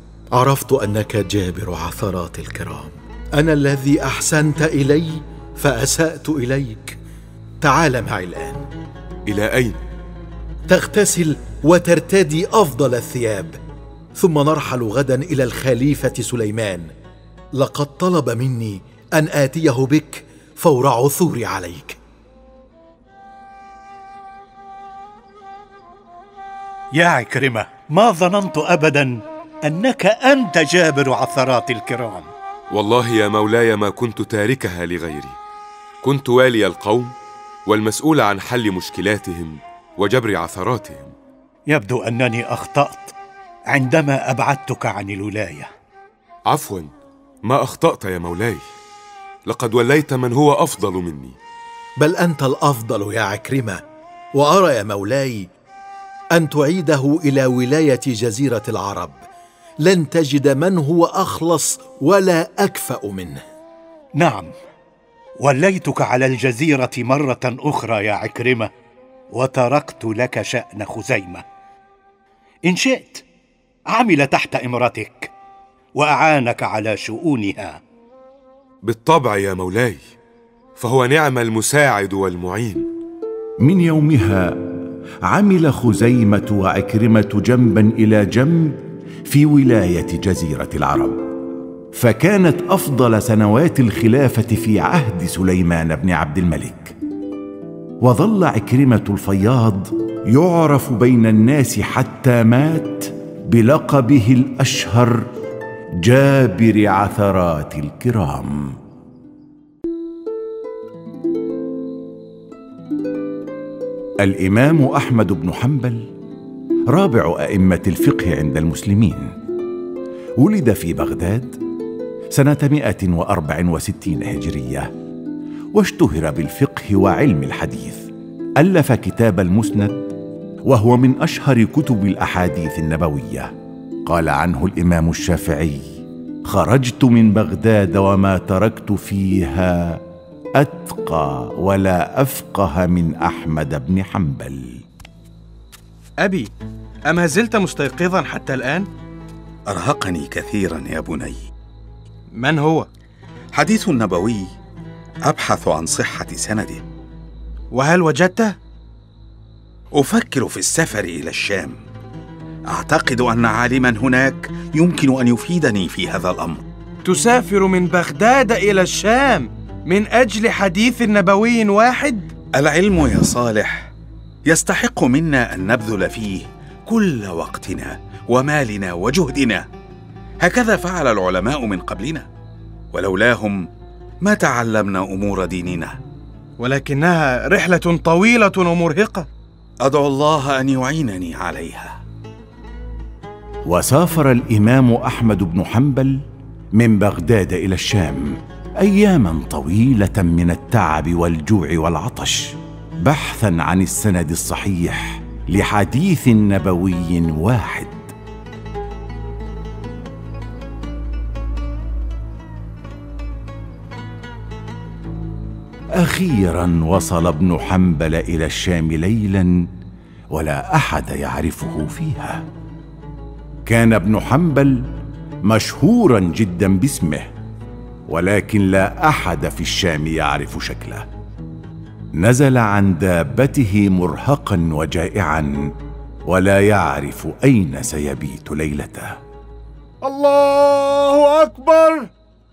عرفت أنك جابر عثرات الكرام. أنا الذي أحسنت إلي فأسأت إليك. تعال معي الآن. إلى أين؟ تغتسل وترتدي أفضل الثياب. ثم نرحل غدا إلى الخليفة سليمان. لقد طلب مني أن آتيه بك فور عثوري عليك. يا عكرمة ما ظننت ابدا أنك أنت جابر عثرات الكرام. والله يا مولاي ما كنت تاركها لغيري. كنت والي القوم والمسؤول عن حل مشكلاتهم وجبر عثراتهم. يبدو أنني أخطأت عندما أبعدتك عن الولاية. عفوا ما أخطأت يا مولاي. لقد وليت من هو أفضل مني. بل أنت الأفضل يا عكرمة وأرى يا مولاي أن تعيده إلى ولاية جزيرة العرب. لن تجد من هو أخلص ولا أكفأ منه. نعم وليتك على الجزيرة مرة أخرى يا عكرمة وتركت لك شأن خزيمة. إن شئت عمل تحت إمرتك وأعانك على شؤونها. بالطبع يا مولاي فهو نعم المساعد والمعين. من يومها عمل خزيمة وعكرمة جنبا إلى جنب في ولاية جزيرة العرب. فكانت أفضل سنوات الخلافة في عهد سليمان بن عبد الملك. وظل عكرمة الفياض يعرف بين الناس حتى مات بلقبه الأشهر جابر عثرات الكرام. الإمام أحمد بن حنبل رابع أئمة الفقه عند المسلمين. ولد في بغداد سنة 164 هجرية واشتهر بالفقه وعلم الحديث. ألف كتاب المسند وهو من أشهر كتب الأحاديث النبوية. قال عنه الإمام الشافعي خرجت من بغداد وما تركت فيها أتقى ولا أفقه من أحمد بن حنبل. أبي أما زلت مستيقظا حتى الآن؟ أرهقني كثيرا يا بني. من هو؟ حديث نبوي أبحث عن صحة سنده. وهل وجدته؟ أفكر في السفر إلى الشام. أعتقد أن عالما هناك يمكن أن يفيدني في هذا الأمر. تسافر من بغداد إلى الشام من أجل حديث نبوي واحد؟ العلم يا صالح يستحق منا أن نبذل فيه كل وقتنا ومالنا وجهدنا. هكذا فعل العلماء من قبلنا ولولاهم ما تعلمنا أمور ديننا. ولكنها رحلة طويلة ومرهقة. أدعو الله أن يعينني عليها. وسافر الإمام أحمد بن حنبل من بغداد إلى الشام أياما طويلة من التعب والجوع والعطش. بحثا عن السند الصحيح لحديث نبوي واحد. أخيرا وصل ابن حنبل إلى الشام ليلا ولا أحد يعرفه فيها. كان ابن حنبل مشهورا جدا باسمه ولكن لا أحد في الشام يعرف شكله. نزل عن دابته مرهقا وجائعا ولا يعرف أين سيبيت ليلته. الله أكبر!